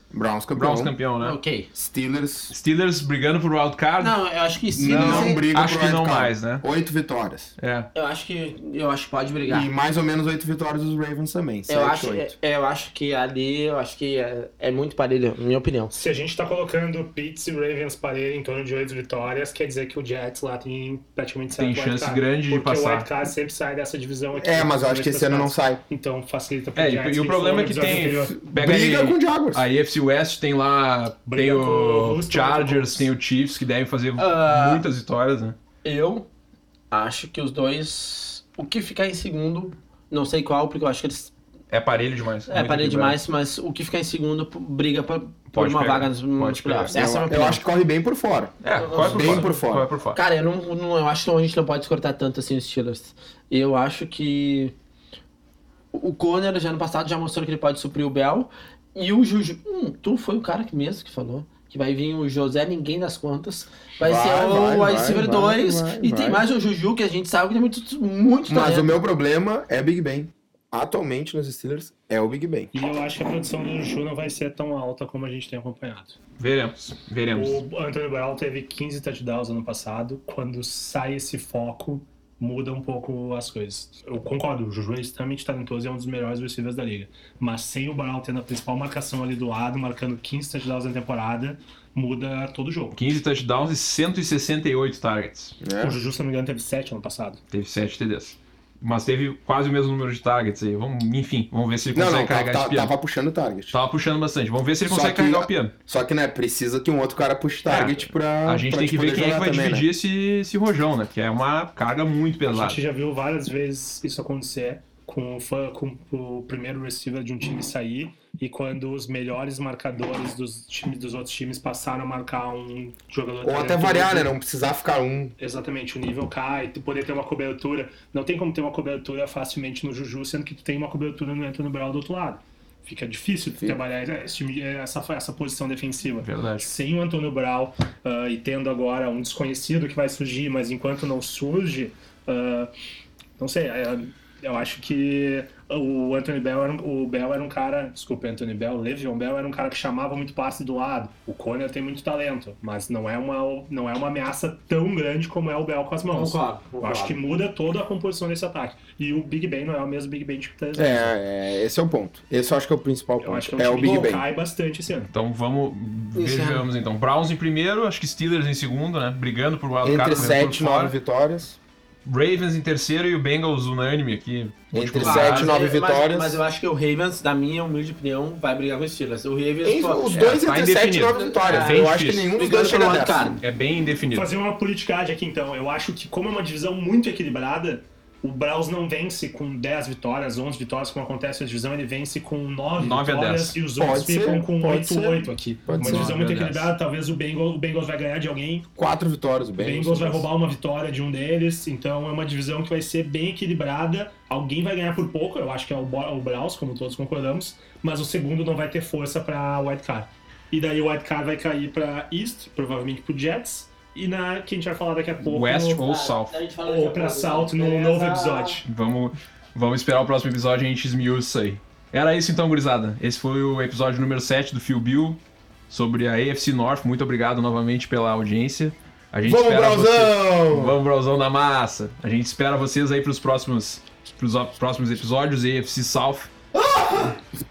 Browns campeão. Browns campeão, né? Ok. Steelers Steelers brigando por wild card. Não, eu acho que sim. não, mas- é- briga acho pro que não wildcard. mais, né? Oito vitórias. É. Eu acho que. Eu acho que pode brigar. E mais ou menos oito vitórias dos Ravens também. Sete, Eu acho, é, oito. eu acho que ali, eu acho que é, é muito parelho, na minha opinião. Se a gente tá colocando Pitts e Ravens parelho em torno de oito vitórias, quer dizer que o Jets lá tem praticamente Tem certo chance wildcard, grande de porque passar. o Wildcard sempre sai dessa divisão aqui. É, mas eu acho que esse ano não sai. Então facilita pro É, Jets. e, e o que problema é foi que no tem. episódio anterior. Pega Briga aí, com o Jaguars. a AFC West tem lá. Tem Briga com o os Chargers, Broncos. tem o Chiefs, que devem fazer Ah. muitas vitórias, né? Eu acho que os dois. O que ficar em segundo, não sei qual, porque eu acho que eles. É parelho demais. É muito parelho equilibrado. demais, mas o que ficar em segundo p- briga pra- por Pode uma pegar, vaga nos, nos pode pegar. playoffs. Eu, Essa é a minha eu opinião. acho que corre bem por fora. É, corre por Bem fora. por fora. Corre por fora. Cara, eu não, não- eu acho que a gente não pode descortar tanto assim os Steelers. Eu acho que o Conner já no passado já mostrou que ele pode suprir o Bell. E o Juju. Hum, tu foi o cara que mesmo que falou. Que vai vir o José Ninguém das Contas. Vai, Vai, ser vai, o vai, Wide Receiver vai, 2. vai, e vai. tem mais o Juju, que a gente sabe que tem muito, muito Mas talento. o meu problema é Big Ben. Atualmente nos Steelers é o Big Ben. E eu acho que a produção do Juju não vai ser tão alta como a gente tem acompanhado. Veremos. Veremos. O Anthony Brown teve 15 touchdowns ano passado. Quando sai esse foco, muda um pouco as coisas. Eu concordo, o Juju é extremamente talentoso e é um dos melhores receivers da liga. Mas sem o Brown tendo a principal marcação ali do lado, marcando 15 touchdowns na temporada, muda todo o jogo. 15 touchdowns e 168 targets. O né? Juju, se não me engano, teve 7 ano passado. Teve 7 TDs. Mas teve quase o mesmo número de targets aí. Vamos, enfim, vamos ver se ele Não, consegue não, tá, carregar Tá. tá- esse piano. tava puxando o target. Tava puxando bastante. Vamos ver se ele Só consegue que- carregar o piano. Só que, né, precisa que um outro cara puxe target pra. A gente pra tem te que ver poder quem é que jogar vai também, né? dividir esse, esse rojão, né? Que é uma carga muito A pesada. gente já viu várias vezes isso acontecer com o, fã- com o primeiro receiver de um time sair e quando os melhores marcadores dos, times, dos outros times passaram a marcar um jogador Ou até talentoso. variar, é né? Não precisar ficar um. Exatamente, o nível cai, tu poder ter uma cobertura. Não tem como ter uma cobertura facilmente no Juju, sendo que tu tem uma cobertura no Antônio Brown do outro lado. Fica difícil tu Fica. trabalhar esse time- essa, essa posição defensiva. Verdade. Sem o Antônio Brown ah, e tendo agora um desconhecido que vai surgir, mas enquanto não surge, ah, não sei, ah, eu acho que o Anthony Bell era um, o Bell era um cara, desculpa, Anthony Bell, o Le'Veon Bell era um cara que chamava muito passe do lado. O Conner tem muito talento, mas não é uma não é uma ameaça tão grande como é o Bell com as mãos. Concordo, Eu acho que muda toda a composição desse ataque. E o Big Ben não é o mesmo Big Ben de três anos. É, é, esse é o ponto. Esse eu acho que é o principal Eu acho que um ponto. É o time que Big Ben. cai bastante esse ano. Então vamos. Isso, Vejamos então. Browns em primeiro, acho que Steelers em segundo, né? Brigando por wildcard. Entre correndo 7 e por fora. 9 vitórias. Ravens em terceiro e o Bengals unânime aqui. Entre Claro, 7 e 9 mas- vitórias. Mas eu acho que o Ravens, na minha humilde opinião, vai brigar com os Steelers. O Ravens. Entre- pô, é, Os dois tá entre 7 e indefinido. 9 vitórias. É, bem eu acho que difícil. nenhum dos brigando dois pelo chega a wild 10. card. É bem indefinido. fazer uma politicagem aqui então. Eu acho que como é uma divisão muito equilibrada, o Braus não vence com 10 vitórias, 11 vitórias, como acontece na divisão, ele vence com 9, Nove a vitórias dez. e os Pode outros ser, ficam com pode 8 8 aqui. Pode uma ser. divisão Nove muito a dez. equilibrada, talvez o Bengals, o Bengals vai ganhar de alguém, 4 vitórias, o o Bengals. Bengals vai roubar uma vitória de um deles, então é uma divisão que vai ser bem equilibrada, alguém vai ganhar por pouco, eu acho que é o, Bo- o Braus, como todos concordamos, mas o segundo não vai ter força para wildcard. E daí o wildcard vai cair para East, provavelmente pro Jets, e na que a gente vai falar daqui a pouco... West no- ou South. Então A gente fala né? daqui ou a pra pouco, salto num beleza? novo episódio. Vamos, vamos esperar o próximo episódio e a gente esmiúça isso aí. Era isso então, gurizada. Esse foi o episódio número 7 do Phil Bill sobre a AFC North. Muito obrigado novamente pela audiência. A gente Vamos, espera vocês- Brauzão! Vamos, Brauzão da massa! A gente espera vocês aí pros próximos, pros o- próximos episódios, AFC South. Ah!